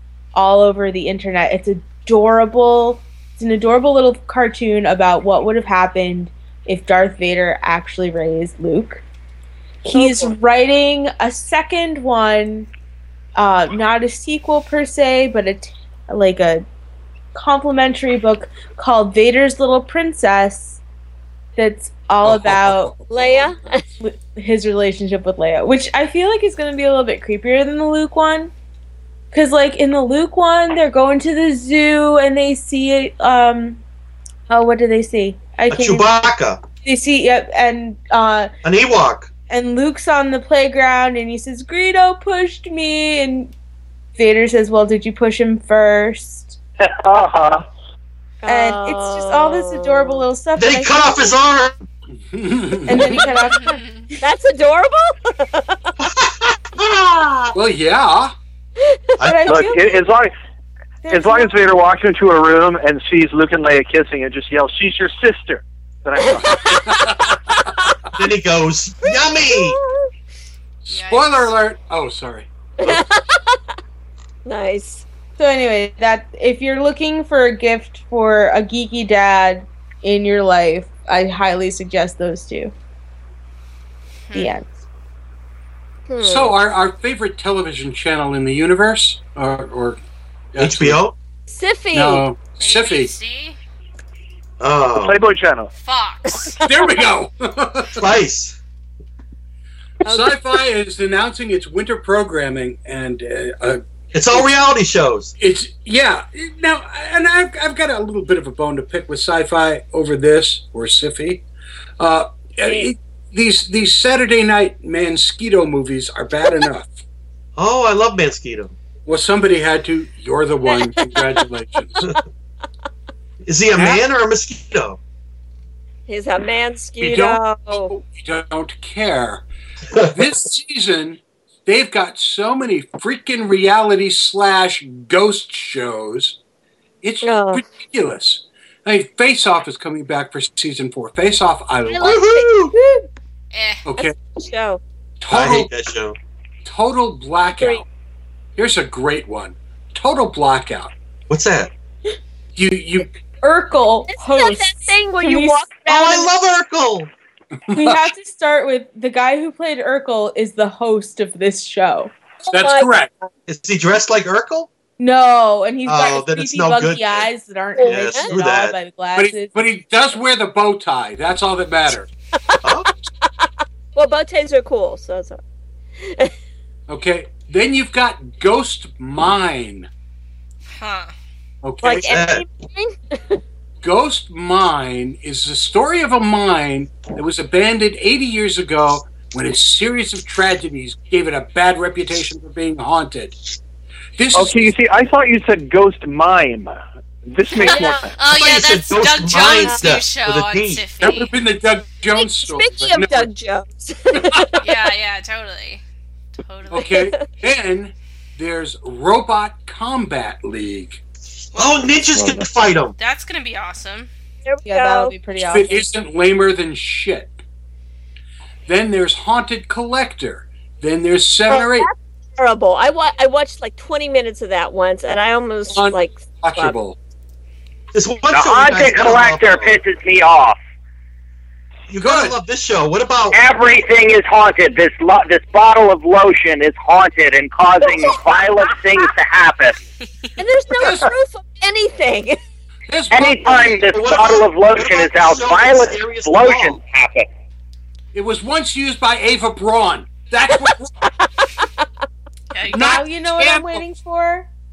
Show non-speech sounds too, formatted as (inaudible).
all over the internet. It's adorable. It's an adorable little cartoon about what would have happened if Darth Vader actually raised Luke. He's writing a second one, uh, not a sequel per se, but a t- like a complimentary book called Vader's Little Princess. That's all Oh, about Leia, his relationship with Leia, which I feel like is going to be a little bit creepier than the Luke one. Because, like, in the Luke one, they're going to the zoo and they see, um, oh, what do they see? I A uh, can't even- Chewbacca. They see, yep, and, uh, An Ewok. and Luke's on the playground and he says, Greedo pushed me. And Vader says, Well, did you push him first? uh Uh-huh. huh. And it's just all this adorable Oh. (laughs) little stuff. Then and I he cut think- off his arm. And then he (laughs) cut off his That's adorable. (laughs) (laughs) Ah! Well, yeah. Look, it, as long as long as Vader walks into a room and sees Luke and Leia kissing, and just yells, "She's your sister." Then (laughs) I then he goes, "Yummy." Spoiler alert. Oh, sorry. Nice. So anyway, that if you're looking for a gift for a geeky dad in your life, I highly suggest those two. Hmm. The end. So, our, our favorite television channel in the universe, or, or uh, HBO? Siffy. No, Siffy. Oh. The Playboy Channel. (laughs) Fox. (laughs) There we go. Twice. Sci-fi is announcing its winter programming, and uh, uh, It's all reality shows. It's yeah. Now, and I've, I've got a little bit of a bone to pick with sci-fi over this or Siffy. Uh, I mean, these these Saturday night Mansquito movies are bad enough. Oh, I love Mansquito. Well, somebody had to. You're the one. Congratulations. Is he a man or a mosquito? He's a We mansquito. don't- We don't care. this season, they've got so many freaking reality slash ghost shows. It's ridiculous. I mean, Face Off is coming back for season four. Face Off, I love. Woo! Eh, Okay, Show. I total hate that show. total blackout. Here's a great one. Total blackout. What's that? You you Urkel hosts. Oh, thing where Can you we walk s- around love Urkel. (laughs) we have to start with the guy who played Urkel is the host of this show. That's my correct. Is he dressed (laughs) like Urkel? No, and he's Oh, got then creepy it's no buggy good then. eyes that aren't Yeah, related at screw all that. by the But glasses. he, but he does wear the bow tie. That's all that matters. Oh, Well, bow ties are cool, so that's all. Okay. Then you've got Ghost Mine. Huh. Okay. Like Ghost Mine is the story of a mine that was abandoned 80 years ago when a series of tragedies gave it a bad reputation for being haunted. This okay, you see, I thought you said ghost mime. This makes more sense. (laughs) Oh yeah, that's Ghost Doug Mine Jones' with new a show on T. Syfy. That would have been the Doug Jones story. Speaking but of no. Doug Jones. (laughs) yeah, yeah, totally. Totally. (laughs) Okay. Then there's Robot Combat League. Oh, ninjas can fight them. That's gonna be awesome. Yeah, that'll be pretty If awesome. it isn't lamer than shit. Then there's Haunted Collector. Then there's seven or eight Terrible. I wa- I watched like 20 minutes of that once, and I almost like. watchable. the object collector pisses me off. You gotta love this show. What about everything is haunted? This lo- this bottle of lotion is haunted and (laughs) causing violent things to happen. And there's (laughs) no proof of anything. (laughs) Anytime this bottle of lotion is out, violent explosions happen. It was once used by Ava Braun. That's what. (laughs) now you know what I'm waiting for.